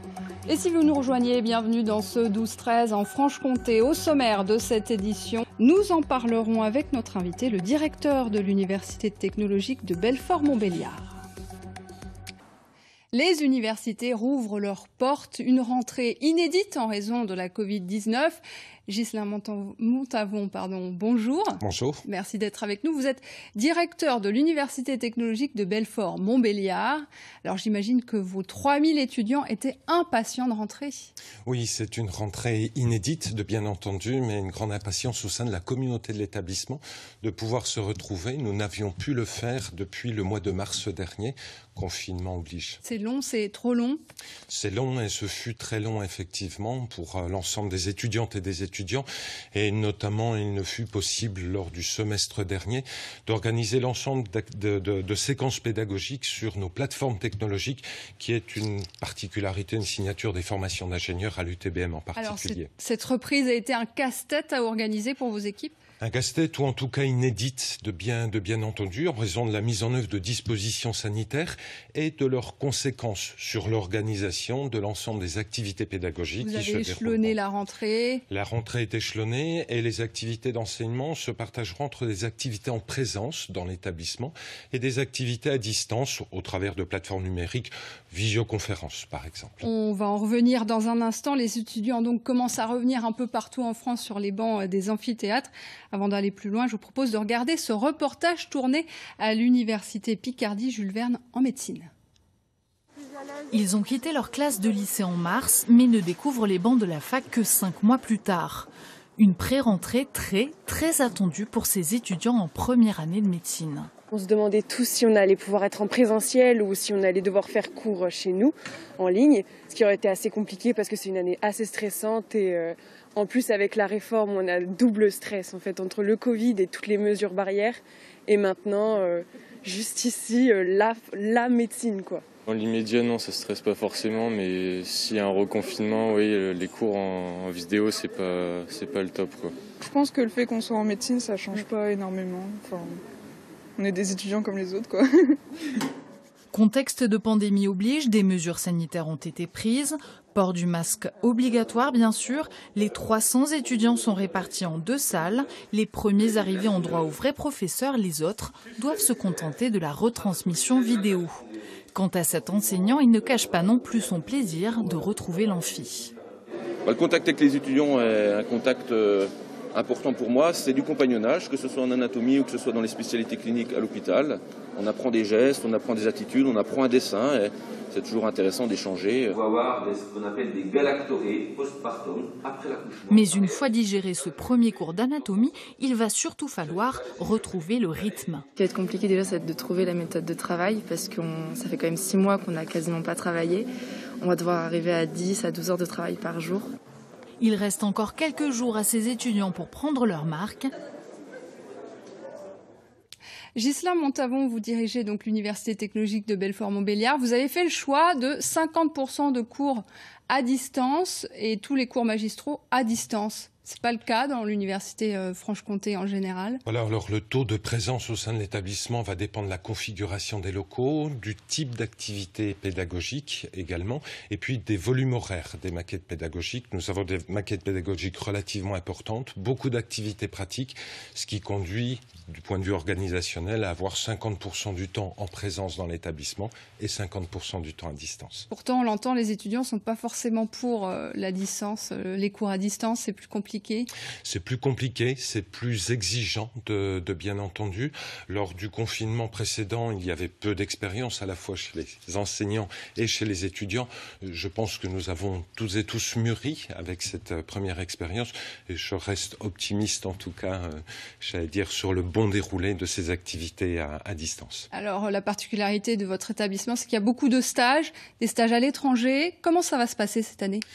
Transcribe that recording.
Et si vous nous rejoignez, bienvenue dans ce 12-13 en Franche-Comté. Au sommaire de cette édition, nous en parlerons avec notre invité, le directeur de l'Université technologique de Belfort-Montbéliard. Les universités rouvrent leurs portes, une rentrée inédite en raison de la Covid-19. Ghislain Montavon, pardon, bonjour. Bonjour. Merci d'être avec nous. Vous êtes directeur de l'Université technologique de Belfort-Montbéliard. Alors j'imagine que vos 3000 étudiants étaient impatients de rentrer. Oui, c'est une rentrée inédite, de bien entendu, mais une grande impatience au sein de la communauté de l'établissement de pouvoir se retrouver. Nous n'avions pu le faire depuis le mois de mars dernier. Confinement oblige. C'est long, c'est trop long C'est long et ce fut très long effectivement pour euh, l'ensemble des étudiantes et des étudiants et notamment il ne fut possible lors du semestre dernier d'organiser l'ensemble de, séquences pédagogiques sur nos plateformes technologiques qui est une particularité, une signature des formations d'ingénieurs à l'UTBM en particulier. cette reprise a été un casse-tête à organiser pour vos équipes? Un casse-tête ou en tout cas inédite de bien, de bien entendu en raison de la mise en œuvre de dispositions sanitaires et de leurs conséquences sur l'organisation de l'ensemble des activités pédagogiques. Vous avez échelonné la rentrée. La rentrée est échelonnée et les activités d'enseignement se partageront entre des activités en présence dans l'établissement et des activités à distance au travers de plateformes numériques, visioconférences par exemple. On va en revenir dans un instant. Les étudiants donc commencent à revenir un peu partout en France sur les bancs des amphithéâtres. Avant d'aller plus loin, je vous propose de regarder ce reportage tourné à l'université Picardie Jules Verne en médecine. Ils ont quitté leur classe de lycée en mars, mais ne découvrent les bancs de la fac que cinq mois plus tard. Une pré-rentrée très, très attendue pour ces étudiants en première année de médecine. On se demandait tous si on allait pouvoir être en présentiel ou si on allait devoir faire cours chez nous, en ligne, ce qui aurait été assez compliqué parce que c'est une année assez stressante et euh, en plus, avec la réforme, on a double stress en fait entre le Covid et toutes les mesures barrières, et maintenant euh, juste ici euh, la, la médecine quoi. En l'immédiat, non, ça stresse pas forcément, mais s'il y a un reconfinement, oui, euh, les cours en, vidéo, c'est pas, c'est pas le top, quoi. Je pense que le fait qu'on soit en médecine, ça change pas énormément. Enfin, on est des étudiants comme les autres, quoi. Contexte de pandémie oblige, des mesures sanitaires ont été prises. Port du masque obligatoire, bien sûr. Les 300 étudiants sont répartis en deux salles. Les premiers arrivés ont droit aux vrais professeurs, les autres doivent se contenter de la retransmission vidéo. Quant à cet enseignant, il ne cache pas non plus son plaisir de retrouver l'amphi. Bah, le contact avec les étudiants est un contact euh, important pour moi, c'est du compagnonnage, que ce soit en anatomie ou que ce soit dans les spécialités cliniques à l'hôpital. On apprend des gestes, on apprend des attitudes, on apprend un dessin. Et c'est toujours intéressant d'échanger. On va avoir ce qu'on appelle des galactorées postpartum après l'accouchement. Mais une fois digéré ce premier cours d'anatomie, il va surtout falloir retrouver le rythme. Ce qui va être compliqué déjà, c'est de trouver la méthode de travail parce que ça fait quand même six mois qu'on n'a quasiment pas travaillé. On va devoir arriver à 10 à 12 heures de travail par jour. Il reste encore quelques jours à ces étudiants pour prendre leur marque. Gisela Montavon, vous dirigez donc l'Université technologique de Belfort-Montbéliard. Vous avez fait le choix de 50% de cours à distance et tous les cours magistraux à distance. Ce n'est pas le cas dans l'université euh, Franche-Comté en général. alors le taux de présence au sein de l'établissement va dépendre de la configuration des locaux, du type d'activité pédagogique également, et puis des volumes horaires des maquettes pédagogiques. Nous avons des maquettes pédagogiques relativement importantes, beaucoup d'activités pratiques, ce qui conduit du point de vue organisationnel à avoir 50% du temps en présence dans l'établissement et 50% du temps à distance. Pourtant, on l'entend, les étudiants ne sont pas forcément pour euh, la distance. Euh, les cours à distance, c'est plus compliqué C'est plus compliqué, c'est plus exigeant de, bien entendu. Lors du confinement précédent, il y avait peu d'expérience à la fois chez les enseignants et chez les étudiants. Je pense que nous avons tous et tous mûri avec cette euh, première expérience et je reste optimiste en tout cas, j'allais dire, sur le bon déroulé de ces activités à, distance. Alors, la particularité de votre établissement, c'est qu'il y a beaucoup de stages, des stages à l'étranger. Comment ça va se passer cette année?